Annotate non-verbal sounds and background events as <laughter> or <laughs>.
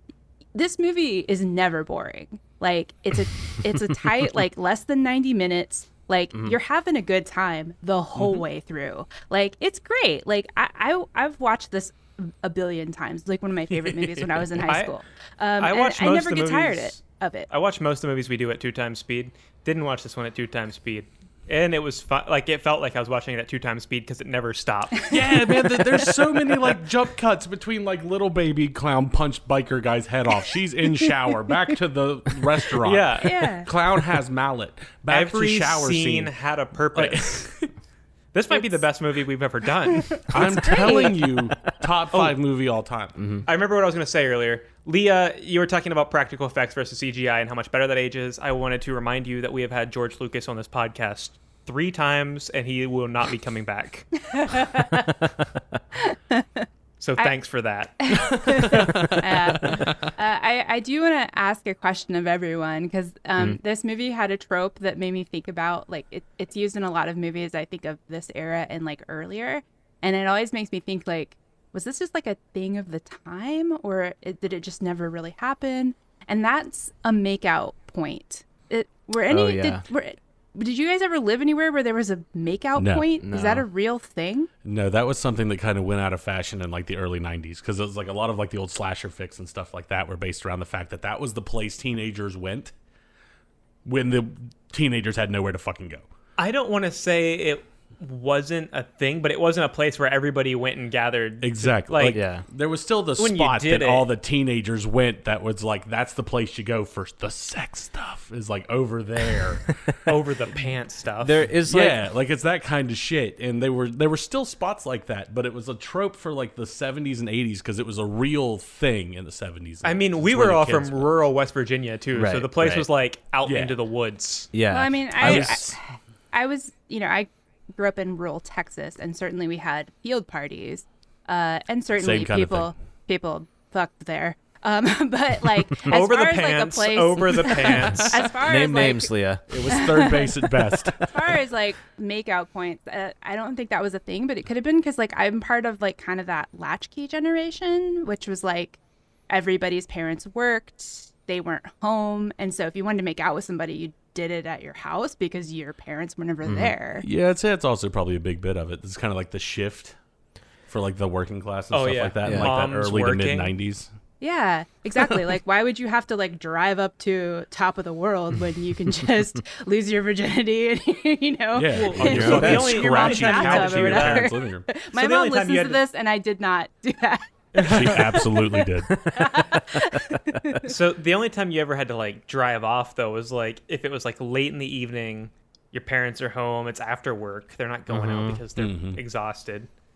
this movie is never boring. Like, it's a it's <laughs> a tight, like less than ninety minutes. Like Mm-hmm. you're having a good time the whole way through. Like it's great. Like I, I I've watched this a billion times. Like one of my favorite movies when I was in <laughs> high I- school. Um, I and watch I most never of the get tired it, movies- of it. I watch most of the movies we do at two times speed. Didn't watch this one at two times speed, and it was fun. Like it felt like I was watching it at two times speed because it never stopped. Yeah, man. th- There's so many like jump cuts between like little baby clown punched biker guy's head off. She's in shower. Back to the restaurant. Yeah. <laughs> Yeah. Clown has mallet. Back Every to shower scene, scene. had a purpose. <laughs> this might be the best movie we've ever done. I'm telling you, top Oh. five movie all time. <laughs> I remember what I was going to say earlier. Leah, you were talking about practical effects versus CGI and how much better that age is. I wanted to remind you that we have had George Lucas on this podcast three times, and he will not be coming back. so thanks for that. <laughs> Uh, I, I do want to ask a question of everyone because um, this movie had a trope that made me think about like it, it's used in a lot of movies. I think of this era and like earlier, and it always makes me think like, was this just like a thing of the time, or it, did it just never really happen? And that's a makeout point. It, were any? Oh, yeah. Did, were, did you guys ever live anywhere where there was a makeout No. point? Is that a real thing? No, that was something that kind of went out of fashion in like the early 90s because it was like a lot of like the old slasher flicks and stuff like that were based around the fact that that was the place teenagers went when the teenagers had nowhere to fucking go. I don't want to say it wasn't a thing, but it wasn't a place where everybody went and gathered. Exactly. Like, Like, yeah. there was still the When you spot did that it- all the teenagers went that was like, that's the place you go for the sex stuff is like over there. over the pants stuff. There is like yeah, like it's that kind of shit. And they were there were still spots like that, but it was a trope for like the 70s and 80s because it was a real thing in the 70s. I mean, we were all from rural West Virginia too, so Right, the place right. was like out Yeah. into the woods. yeah. Well, I mean, I I was I was, you know, I grew up in rural Texas, and certainly we had field parties, uh, and certainly Same kind of people people fucked there. Um, <laughs> <laughs> but like as over the far as pants, like a place, over <laughs> the pants. <laughs> as far as Name like, names, Leah. It was third base at best. as far as like make out points, uh, I don't think that was a thing, but it could have been because like I'm part of like kind of that latchkey generation, which was like everybody's parents worked, they weren't home, and so if you wanted to make out with somebody, you did it at your house because your parents were Mm-hmm. never there. <laughs> Yeah, I'd say it's also probably a big bit of it. It's kind of like the shift for like the working class and Oh, stuff yeah. like that, Yeah. in like that Moms early to working. mid nineties. Yeah, <laughs> exactly. like, why would you have to like drive up to top of the world when you <laughs> can just lose your virginity and <laughs> you know? Yeah, Well, on your so the own only- your mom's scratchy bathtub couch or in your whatever. parents' living room. <laughs> My so the mom only time listens you to had to- this, and I did not do <laughs> that. She absolutely did. So the only time you ever had to like drive off though was like if it was like late in the evening, your parents are home, it's after work, they're not going out because they're exhausted.